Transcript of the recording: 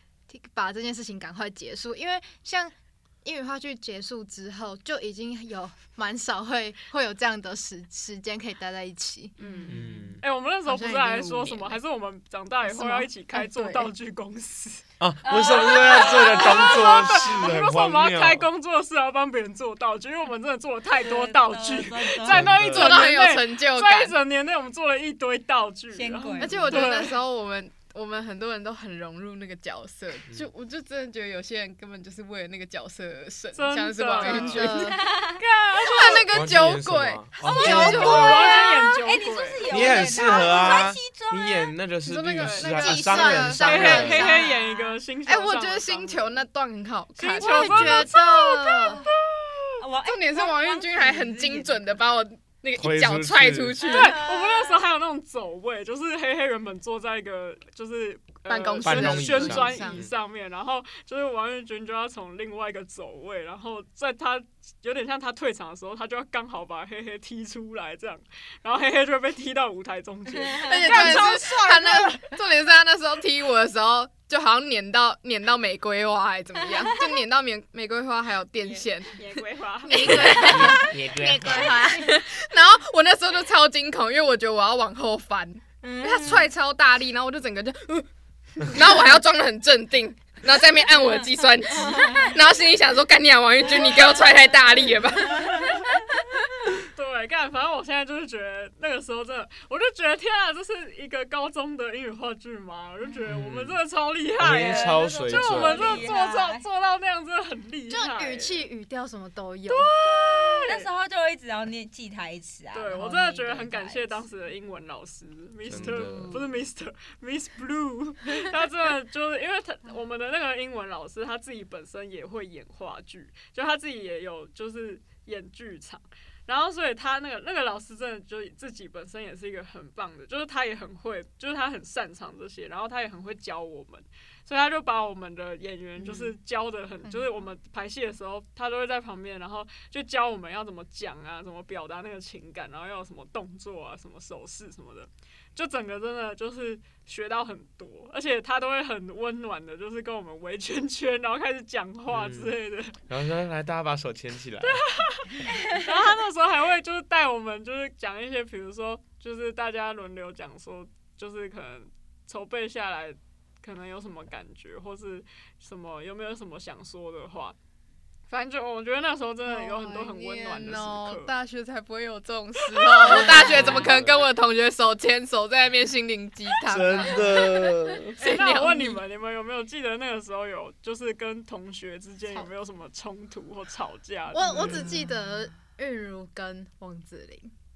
把这件事情赶快结束，因为像。英语话剧结束之后，就已经有蛮少会会有这样的时时间可以待在一起。嗯嗯，哎、我们那时候不是还说什好像已经五年了么？还是我们长大以什后么要一起开做哎对道具公司？啊，为什么要做的工作室 我很们说我们荒要谬？开工作室，要帮别人做道具，因为我们真的做了太多道具，真 在的那一做整到很年有内，成就在感一。整年内我们做了一堆道具，啊仙然后鬼，而且我觉得那时候我们我们很多人都很融入那个角色，就我就真的觉得有些人根本就是为了那个角色而生，真的像是王彦真 君，他的，那个酒鬼，王是俊酒演什鬼么，鬼，你很王俊演酒鬼，哎，你是不是有点适搭合啊穿西装你演那就是你说那律个师那啊，个啊计商算人，商商人人，黑黑演一个星球哎、上的我商人。觉得星球那段很好看，星我也觉得，我哎重点是王彦君还很精准的把我那个推一脚出去踹出去对，，我们那时候还有那种走位，就是黑黑原本坐在一个就是、呃办公室办公宣椅宣上传椅上面，然后就是王彦君就要从另外一个走位，然后在他有点像他退场的时候，他就要刚好把黑黑踢出来这样，然后黑黑就会被踢到舞台中 间。而且重点是他那个，重点是他那时候踢我的时候，就好像碾到碾到玫瑰花还怎么样，就碾到玫玫瑰花还有电线，玫瑰花，也玫瑰花， 然后我那时候就超惊恐，因为我觉得我要往后翻，因为嗯他踹超大力，然后我就整个就，嗯然后我还要装的很镇定。 然后在那边按我的计算 机，然后心里想说：“干你啊，王玉君，你给我踹太大力了 吧 对，干，反正我现在就是觉得那个时候真的，我就觉得天啊，这是一个高中的英语话剧吗？我就觉得我们真的超厉我害们已耶、经超水就准我们真的厉做害到做到那样，真的很厉害、就语气语调什么都有。 那时候就一直要念记台词啊。对然后我真的念觉得一很堆感台谢词当时的英文老师真，Mr. 的不是 Mr. Miss Blue，他 真的就是因为他我们的那个英文老师他自己本身也会演话剧，就他自己也有就是演剧场。然后，所以他那个那个老师真的就自己本身也是一个很棒的，就是他也很会，就是他很擅长这些，然后他也很会教我们，所以他就把我们的演员就是教的很，就是我们排戏的时候，他都会在旁边，然后就教我们要怎么讲啊，怎么表达那个情感，然后要有什么动作啊，什么手势什么的，就整个真的就是学到很多，而且他都会很温暖的，就是跟我们围圈圈，然后开始讲话之类的。然后说来，大家把手牵起来， 然后他那时候还会就是带我们就是讲一些，比如说就是大家轮流讲说，就是可能筹备下来可能有什么感觉，或是什么有没有什么想说的话。反正就我觉得那时候真的有很多很温暖的 时哦刻。大学才不会有这种时候，我大学怎么可能跟我的同学手牵手在那边心灵鸡 汤真啊？ 的。谁那我鸟问你们，你们有没有记得那个时候有就是跟同学之间有没有什么冲突或吵架之类的？ 我我只记得韵如跟王子玲